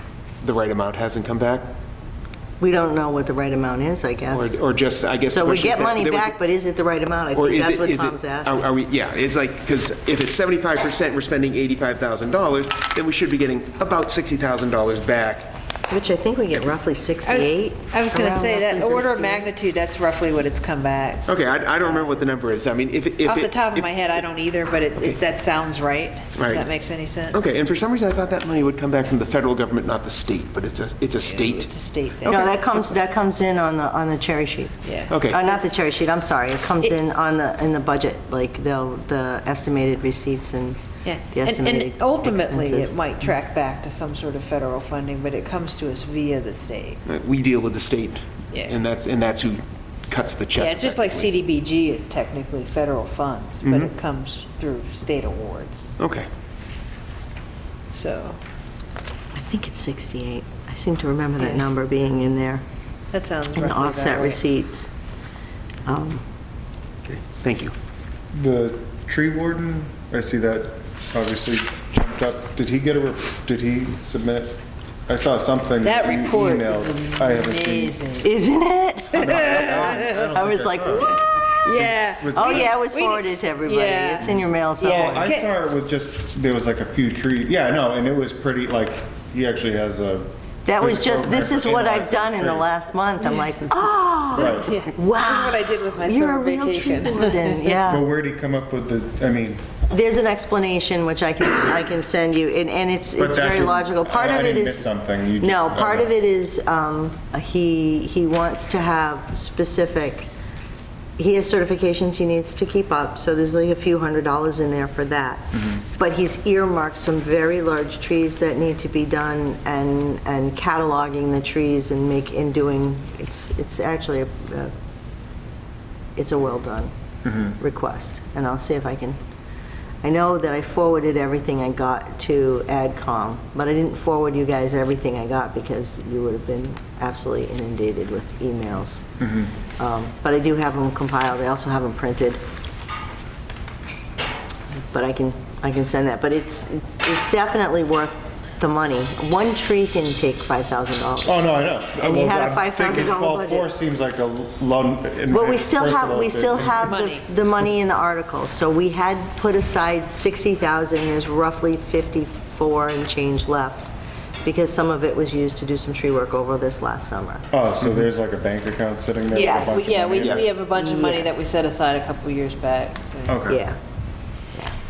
the right amount hasn't come back? We don't know what the right amount is, I Or guess. or just, I guess. the So we question is get that- money that we- back, but is it the right amount? I Or think is that's it, what is Tom's it, asking. are are we, yeah, it's like, because if it's 75%, we're spending $85,000, then we should be getting about $60,000 back. Which I think we get I roughly was- 68. I was going to around say, that roughly order of 68. magnitude, that's roughly what it's come back. Okay, I I don't remember what the number is. I mean, if. if Off the it- top of if- my head, I don't either, but it- it, that sounds right. if Right. That makes any sense. Okay, and for some reason, I thought that money would come back from the federal government, not the state, but it's a, it's a state. It's a state thing. No, that comes, that comes in on the, on the cherry sheet. Yeah. Okay. Uh, Not the cherry sheet, I'm sorry. It comes in on the, in the budget, like the, the estimated receipts and Yeah, the and estimated and ultimately, expenses. it might track back to some sort of federal funding, but it comes to us via the state. We deal with the state. Yeah. And that's, and that's who cuts the check. Yeah, it's just like effectively. CDBG is technically federal funds, Mm-hmm. but it comes through state awards, Okay. so I think it's 68. I seem to remember that number being in there, that sounds roughly in about offset right. receipts. Um, Okay, Thank you. The tree warden, I see that obviously jumped up. Did he get a, re- did he submit? I saw something. That he report emailed. is I haven't seen. amazing. Isn't it? I I was like, what? Yeah. Was- Oh, yeah, it was We- forwarded to everybody. Yeah. It's in your mail Well, somewhere. I saw it with just, there was like a few trees. Yeah, no, and it was pretty, like, he actually has a. That was good just, program this for is what I've analyzing done in the trees. last month. I'm like, oh, Right. Yeah. That's wow. what I did with my You're a summer real tree vacation. warden, yeah. But where'd he come up with the, I mean, There's an explanation which I can, I can send you, and, and it's, But it's that very didn't- logical. Part I- I of it didn't is. miss something, you No, just- part of okay. it is, um, he, he wants to have specific, he has certifications he needs to keep up, so there's like a few hundred dollars in there for that. Mm-hmm. But he's earmarked some very large trees that need to be done and, and cataloging the trees and make, and doing, it's, it's actually a, a- it's a well-done request. And I'll see if I can, I know that I forwarded everything I got to AdCom, but I didn't forward you guys everything I got because you would have been absolutely inundated with emails. Um, But I do have them compiled, I also have them printed. But I can, I can send that, but it's, it's definitely worth the money. One tree can take $5,000. oh, no, I know. And you Well, had a I'm $5,000 thinking 12.4 budget. seems like a low. Well, we still have, we still have Money. the- the money in the articles, so we had put aside 60,000, there's roughly 54 and change left, because some of it was used to do some tree work over this last summer. Oh, so there's like a bank account sitting there? with a Yes, bunch We- of Mm-hmm. Yeah, we, money? we have a bunch of money that we Yes. set aside a couple years back, Okay. Yeah.